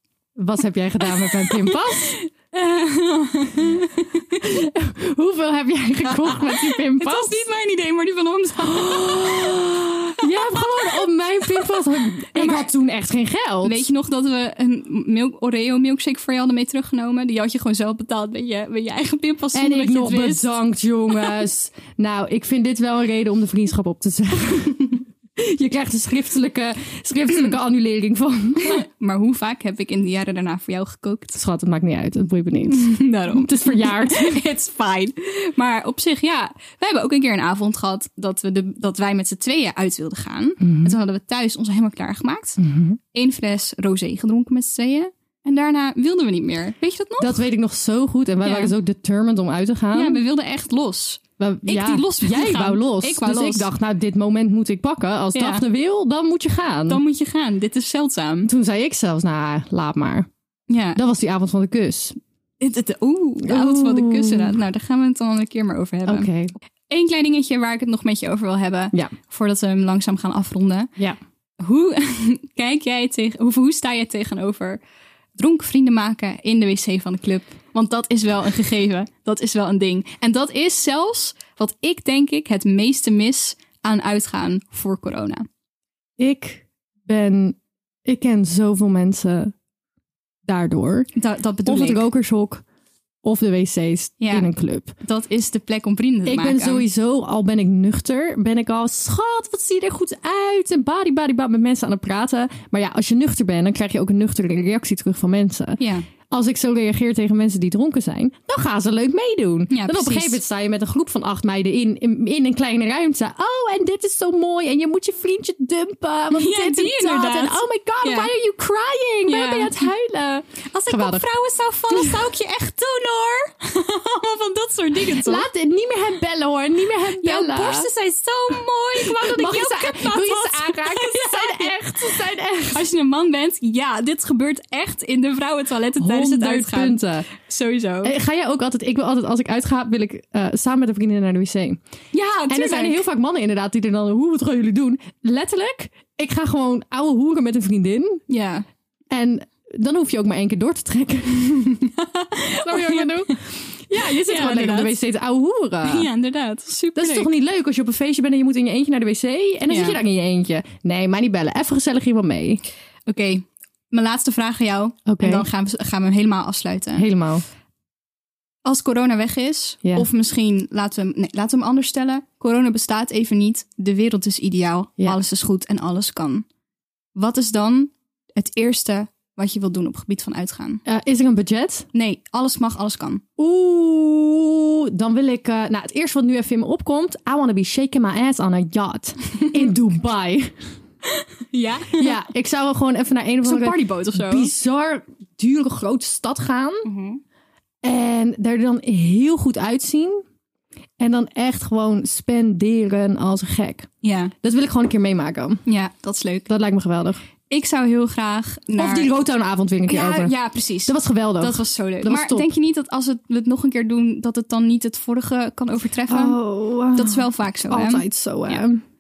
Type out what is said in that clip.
Wat heb jij gedaan met mijn pinpas? Hoeveel heb jij gekocht met die Het was pinpas? niet mijn idee, maar die van Hamza. Jij hebt gewoon op mijn pinpas... Ik had toen echt geen geld. Weet je nog dat we een milk, Oreo milkshake voor je hadden mee teruggenomen? Die had je gewoon zelf betaald met je, met je eigen pinpas. En zonder ik dat je nog het wist. bedankt, jongens. nou, ik vind dit wel een reden om de vriendschap op te zeggen. Je krijgt een schriftelijke, schriftelijke annulering van. Maar hoe vaak heb ik in de jaren daarna voor jou gekookt? Schat, het maakt niet uit. Het boeit me niet. Daarom. Het is verjaard. It's fine. Maar op zich, ja. We hebben ook een keer een avond gehad dat, we de, dat wij met z'n tweeën uit wilden gaan. Mhm. En toen hadden we thuis ons helemaal klaargemaakt. Eén fles rosé gedronken met z'n tweeën. En daarna wilden we niet meer. Weet je dat nog? Dat weet ik nog zo goed. En wij Ja. waren zo determined om uit te gaan. Ja, we wilden echt los. We- ik die los wilde Jij gaan. wou los. Ik wou dus los. ik dacht, nou, dit moment moet ik pakken. Als Ja. Daphne wil, dan moet je gaan. Dan moet je gaan. Dit is zeldzaam. Toen zei ik zelfs, nou, laat maar. Ja. Dat was die avond van de kus. Het- het- Oeh, de avond van de Oeh. kussen. Nou, daar gaan we het dan een keer maar over hebben. Oké. Eén klein dingetje waar ik het nog met je over wil hebben. Ja. Voordat we hem langzaam gaan afronden. Ja. Hoe, kijk jij tegen, hoe, hoe sta jij tegenover dronken vrienden maken in de wc van de club? Want dat is wel een gegeven. Dat is wel een ding. En dat is zelfs wat ik denk ik het meeste mis aan uitgaan voor corona. Ik ben... Ik ken zoveel mensen daardoor. Da- dat bedoel Of ik. het rokershok. Of de wc's Ja. in een club. Dat is de plek om vrienden te Ik maken. ben sowieso, al ben ik nuchter, ben ik al... Schat, wat zie je er goed uit? En badi, badi, badi, met mensen aan het praten. Maar ja, als je nuchter bent, dan krijg je ook een nuchtere reactie terug van mensen. Ja. Als ik zo reageer tegen mensen die dronken zijn, dan gaan ze leuk meedoen. dan op een precies. gegeven moment sta je met een groep van acht meiden in, in, in een kleine ruimte. Oh, en dit is zo mooi. En je moet je vriendje dumpen. Want Ja, dit die en dat. inderdaad. En oh my god, Ja. why are you crying? Ja. Waarom ben je aan het huilen? Als ik Geweldig. op vrouwen zou vallen, zou ik je echt doen hoor. Allemaal van dat soort dingen toch? Laat het niet meer hem bellen hoor. Niet meer hem Jouw bellen. borsten zijn zo mooi. Ik wou dat Mag ik je jouw ze, kutmaat wil je had. ze aanraken? Ze zijn echt, ze zijn echt. Als je een man bent, ja, dit gebeurt echt in de vrouwentoiletten tijdens het 100 uitgaan. punten. Sowieso. Eh, Ga jij ook altijd, ik wil altijd, als ik uitga, wil ik eh, samen met een vriendin naar de wc. ja, En er zijn heel vaak mannen inderdaad die er dan, hoe, wat gaan jullie doen? Letterlijk, ik ga gewoon ouwe hoeren met een vriendin. Ja. En dan hoef je ook maar één keer door te trekken. Snap je wat ik bedoel? Ja, je zit Ja, gewoon lekker op de wc inderdaad. te ouwe hoeren. ja, inderdaad. Super. Ah. Dat is toch niet leuk als je op een feestje bent en je moet in je eentje naar de wc. En dan Ja. zit je daar in je eentje. Nee, maar niet bellen. Even gezellig iemand mee. Oké, mijn laatste vraag aan jou. Oké. En dan gaan we, gaan we hem helemaal afsluiten. Helemaal. als corona weg is, Ja. of misschien laten we, hem, nee, laten we hem anders stellen. Corona bestaat even niet. De wereld is ideaal. Ja. Alles is goed en alles kan. Wat is dan het eerste wat je wilt doen op het gebied van uitgaan? Eh, is er een budget? Nee, alles mag, alles kan. Oeh, dan wil ik... eh, nou, het eerste wat nu even in me opkomt. I wanna be shaking my ass on a yacht in Dubai. Ja? ja, ik zou wel gewoon even naar een of Zo'n andere partyboot of zo. bizar dure grote stad gaan. Mhm. En daar dan heel goed uitzien. En dan echt gewoon spenderen als een gek. Ja, Dat wil ik gewoon een keer meemaken. ja, dat is leuk. Dat lijkt me geweldig. Ik zou heel graag naar... Of die Rotown avond weer een keer ja, over. ja, precies. Dat was geweldig. Dat was zo leuk. Dat was maar top. denk je niet dat als het- we het nog een keer doen, dat het dan niet het vorige kan overtreffen? oh, Dat is wel vaak zo. hè? altijd zo. Hè? Ja.